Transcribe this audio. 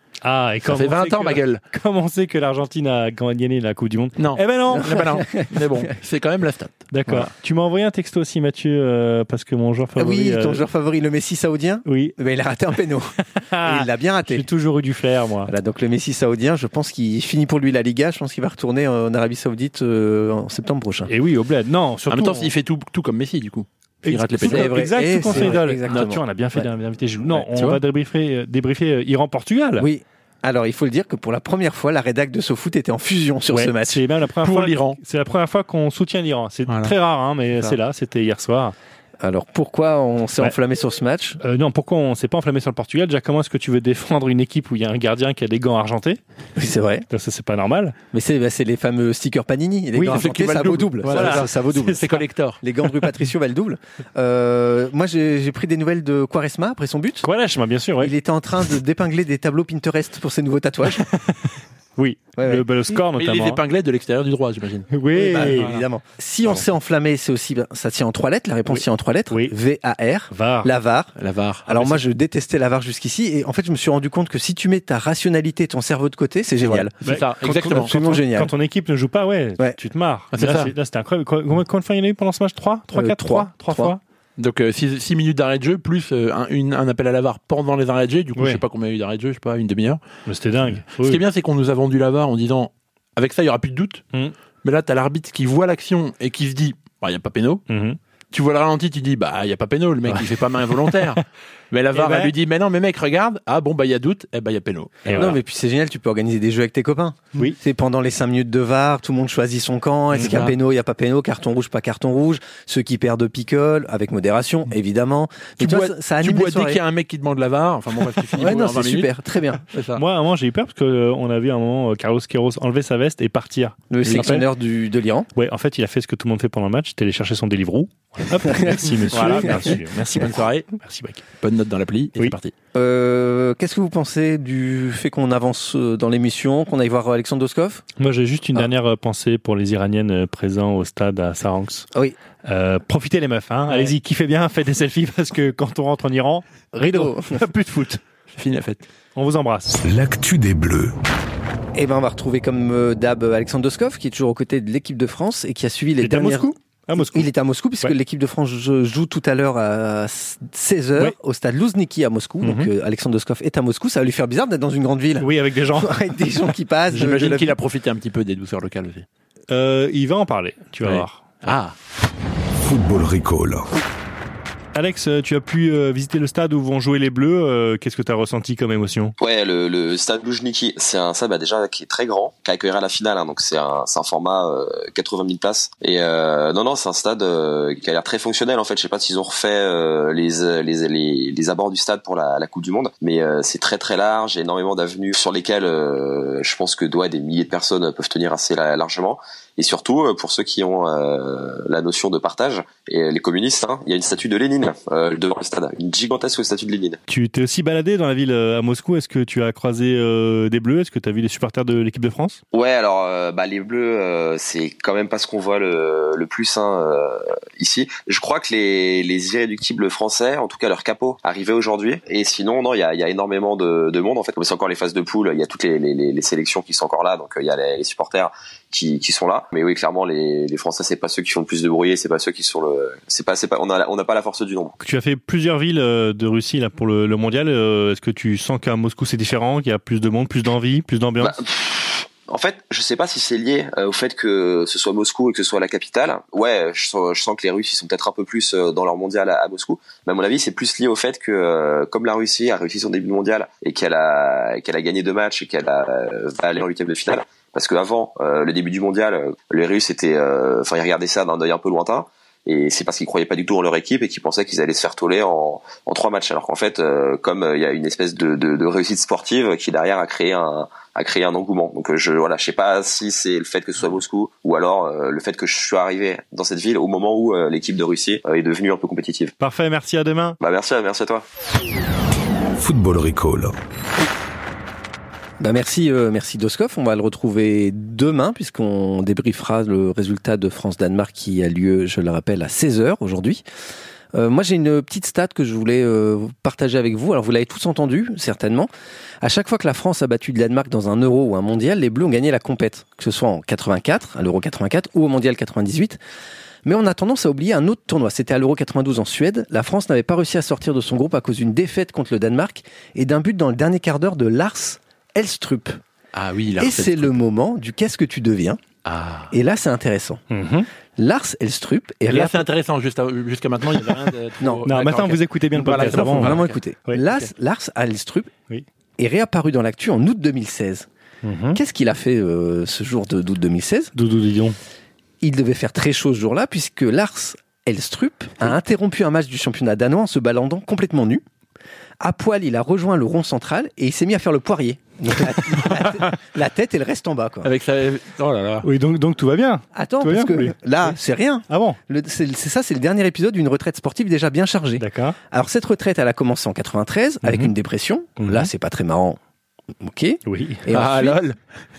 Ah, et Ça comme fait on 20 sait ans, que- ma gueule. Comme on sait que l'Argentine a gagné la Coupe du Monde. Non. Eh ben non Eh ben non. mais bon, c'est quand même la stat. D'accord. Voilà. Tu m'as envoyé un texto aussi, Mathieu, euh, parce que mon joueur Ah favori. oui, ton euh, joueur favori, le Messi saoudien. Oui. Eh ben, il a raté un péno. Ah, Et Ah, il l'a bien raté. J'ai toujours eu du flair, moi. Voilà, donc le Messi saoudien, je pense qu'il finit pour lui la Liga. Je pense qu'il va retourner en Arabie Saoudite euh, en septembre prochain. Et oui, au bled. Non, surtout. en même temps, on- il fait tout tout comme Messi du coup. Il Ex- rate les tout pénaux. C'est comme- vrai. Exact, Et tout comme c'est son vrai, idole. exactement. Non, tu en as bien fait Ouais. d'inviter Gilou. Non, Ouais, tu on va vois. débriefer, euh, débriefer euh, Iran-Portugal. Oui. Alors, il faut le dire que pour la première fois, la rédac de SoFoot était en fusion sur Ouais, ce match. C'est même la première Pour fois. l'Iran. C'est la première fois qu'on soutient l'Iran. C'est Voilà. très rare, hein, mais Ça. c'est là. C'était hier soir. Alors, pourquoi on s'est Ouais. enflammé sur ce match Euh, non, pourquoi on s'est pas enflammé sur le Portugal Déjà, comment est-ce que tu veux défendre une équipe où il y a un gardien qui a des gants argentés Oui, c'est vrai. Ça, c'est pas normal. Mais c'est bah, c'est les fameux stickers Panini. Les Oui, gants ceux qui argentés, ça valent vaut double. double. Voilà. Ça, ça- ça vaut double. C'est collector. Les gants de Rui Patricio valent double. Euh, moi, j'ai j'ai pris des nouvelles de Quaresma après son but. Quoi, lâche bien sûr. ouais. Il était en train de d'épingler des tableaux Pinterest pour ses nouveaux tatouages. Oui. Ouais, ouais. Le, bah, le score, Mais les notamment. hein. épinglets de l'extérieur du droit, j'imagine. Oui. Bah, évidemment. Si on Pardon. s'est enflammé, c'est aussi bah, ça tient en trois lettres. La réponse Oui. tient en trois lettres. Oui. VAR, VAR. la VAR. La VAR. Alors mais moi, je détestais la VAR jusqu'ici, et en fait, je me suis rendu compte que si tu mets ta rationalité, et ton cerveau de côté, c'est génial. C'est ça, Quand- exactement. quand- Absolument quand- génial. Quand ton équipe ne joue pas, ouais, Ouais. tu te marres. Ah, c'est là, ça. c'est- là, c'était incroyable. Quoi- Combien combien de fois il y en a eu pendant ce match 3 3, Euh, 4, trois. 3 3 Trois. fois Donc 6 minutes d'arrêt de jeu plus euh, un, une- un appel à la VAR pendant les arrêts de jeu. Du coup, Ouais. je sais pas combien il y a eu d'arrêts de jeu, je sais pas, une demi-heure. Mais C'était dingue. Ce qui est bien, c'est qu'on nous a vendu la VAR en disant avec ça, il y aura plus de doute. Mm. Mais là, t'as l'arbitre qui voit l'action et qui se dit bah, il y a pas péno. Mhm. Tu vois le ralenti, tu dis bah il y a pas péno, le mec il fait pas main involontaire. Mais la VAR, Eh ben- elle lui dit, mais non, mais mec, regarde. Ah bon, bah, il y a doute. Eh ben, il y a péno. Et non, voilà. mais puis c'est génial, tu peux organiser des jeux avec tes copains. Oui. C'est pendant les 5 minutes de VAR, tout le monde choisit son camp. Est-ce Mhm. qu'il y a péno, il n'y a pas péno, carton rouge, pas carton rouge. Ceux qui perdent picolent, avec modération, évidemment. Mais Mm. Tu tu vois, bois- ça, ça Tu anime bois les dès qu'il y soirées. a un mec qui demande la VAR. Enfin, bon, bref, tu finis Ouais, pour non, 20 c'est minutes. super, très bien. C'est ça. Moi, à un moment, j'ai eu peur parce qu'on on a vu à un moment euh, Carlos Queiroz enlever sa veste et partir. Le Il sélectionneur du, de l'Iran. Ouais, en fait, il a fait ce que tout le monde fait pendant le match, télécharger son Deliveroo. Hop, merci monsieur. Voilà, merci, merci. Merci, bonne soirée. merci mec. Bonne note dans l'appli. Et Oui. c'est parti. Euh, Qu'est-ce que vous pensez du fait qu'on avance euh, dans l'émission, qu'on aille voir Alexandre Doskov Moi, j'ai juste une Ah. dernière euh, pensée pour les Iraniennes euh, présents au stade à Saranx. Oui. Euh, profitez les meufs, hein. allez-y, kiffez bien, faites des selfies parce que quand on rentre en Iran, rideau, Oh. plus de foot. Fini la fête. On vous embrasse. L'actu des Bleus. Eh ben, on va retrouver comme euh, d'hab euh, Alexandre Doskov, qui est toujours aux côtés de l'équipe de France et qui a suivi les Il est à dernières. Moscou À Moscou. Il est à Moscou puisque Ouais. l'équipe de France joue joue tout à l'heure à 16h Ouais. au stade Louzhniki à Moscou. Donc Mhm. euh, Alexandre Doskov est à Moscou. Ça va lui faire bizarre d'être dans une grande ville Oui, avec des gens. avec des gens qui passent. de- de J'imagine la- qu'il a profité un petit peu des douceurs locales aussi. Euh, il va en parler, tu vas Ouais. voir. Ah, Football Recall. Alex, euh, tu as pu euh, visiter le stade où vont jouer les Bleus. euh, Qu'est-ce que tu as ressenti comme émotion Ouais, le, le stade Loujniki, c'est un stade bah, déjà qui est très grand, qui accueillera la finale, hein, donc c'est un, c'est un format euh, 80 000 places. Et euh, non, non, c'est un stade euh, qui a l'air très fonctionnel en fait. Je sais pas s'ils ont refait euh, les, euh, les, les, les abords du stade pour la, la Coupe du Monde, mais euh, c'est très très large, il y a énormément d'avenues sur lesquelles euh, je pense que doit des milliers de personnes peuvent tenir assez la- largement. Et surtout, euh, pour ceux qui ont euh, la notion de partage, et les communistes, hein, il y a une statue de Lénine euh, devant le stade, une gigantesque statue de Lénine. Tu t'es aussi baladé dans la ville euh, à Moscou. Est-ce que tu as croisé euh, des Bleus Est-ce que tu as vu des supporters de l'équipe de France Ouais, alors euh, bah, les bleus, euh, c'est quand même pas ce qu'on voit le, le plus hein, euh, ici. Je crois que les, les irréductibles français, en tout cas leur capot, arrivaient aujourd'hui. Et sinon, non, il y a, il y a énormément de, de monde. En fait, comme c'est encore les phases de poule, il y a toutes les, les, les- les sélections qui sont encore là. Donc euh, il y a les, les supporters qui, qui sont là. Mais oui, clairement, les, les Français, c'est pas ceux qui font le plus de bruit, c'est pas ceux qui sont le, c'est pas, c'est pas, on a, on n'a pas la force du nombre. Tu as fait plusieurs villes euh, de Russie là pour le, le mondial. Euh, Est-ce que tu sens qu'à Moscou c'est différent, qu'il y a plus de monde, plus d'envie, plus d'ambiance Bah, pff, en fait, je sais pas si c'est lié euh, au fait que ce soit Moscou et que ce soit la capitale. Ouais, je sens, je sens que les Russes ils sont peut-être un peu plus euh, dans leur mondial à, à Moscou. Mais à mon avis, c'est plus lié au fait que euh, comme la Russie a réussi son début de mondial et qu'elle a qu'elle a gagné deux matchs et qu'elle a, euh, va aller en huitième de finale. Parce qu'avant le début du mondial, euh, les Russes étaient, euh, enfin ils regardaient ça d'un œil un peu lointain. Et c'est parce qu'ils croyaient pas du tout en leur équipe et qu'ils pensaient qu'ils allaient se faire toller en, en trois matchs. Alors qu'en fait, euh, comme euh, il y a une espèce de, de, de réussite sportive qui derrière a créé un, à créer un engouement. Donc euh, je voilà, je sais pas si c'est le fait que ce soit Moscou ou alors euh, le fait que je suis arrivé dans cette ville au moment où euh, l'équipe de Russie euh, est devenue un peu compétitive. Parfait, merci à demain. Bah merci, à- merci à toi. Football Recall. Bah, merci, euh, merci Doskov. On va le retrouver demain puisqu'on débriefera le résultat de France-Danemark qui a lieu, je le rappelle, à 16h aujourd'hui. Euh, moi, j'ai une petite stat que je voulais euh, partager avec vous. Alors, vous l'avez tous entendu, certainement. À chaque fois que la France a battu le Danemark dans un Euro ou un Mondial, les Bleus ont gagné la compète, que ce soit en 84, à l'Euro 84 ou au Mondial 98. Mais on a tendance à oublier un autre tournoi. C'était à l'Euro 92 en Suède. La France n'avait pas réussi à sortir de son groupe à cause d'une défaite contre le Danemark et d'un but dans le dernier quart d'heure de Lars Elstrup. ah oui, il a Et refait c'est truc. le moment du qu'est-ce que tu deviens. Ah. Et là, c'est intéressant. Lars Elstrup est Et là, réapparu- c'est intéressant. juste à- Jusqu'à maintenant, il n'y avait rien de. trop- euh, Non. Non, D'accord, maintenant ok. vous écoutez bien le Voilà, podcast. c'est bon, Avant, on va euh, vraiment ok. écouter. Oui, Lars, ok. Lars Elstrup Oui. est réapparu dans l'actu en août 2016. Mhm. Qu'est-ce qu'il a fait euh, ce jour de- d'août 2016 Doudou Dillon. Il devait faire très chaud ce jour-là puisque Lars Elstrup a interrompu un match du championnat danois en se baladant complètement nu. À poil, il a rejoint le rond central et il s'est mis à faire le poirier. Donc la, la- la tête et le reste en bas. Euh, Quoi. Avec sa. Oh là là. Oui, donc, donc tout va bien. Attends, Tout va parce bien, que hein, oui. là, c'est rien. Ah bon Le- C'est c'est ça, c'est le dernier épisode d'une retraite sportive déjà bien chargée. D'accord. Alors cette retraite, elle a commencé en 93 avec Mhm. une dépression. Mhm. Là, c'est pas très marrant. Ok. Et Oui. ah ensuite, lol.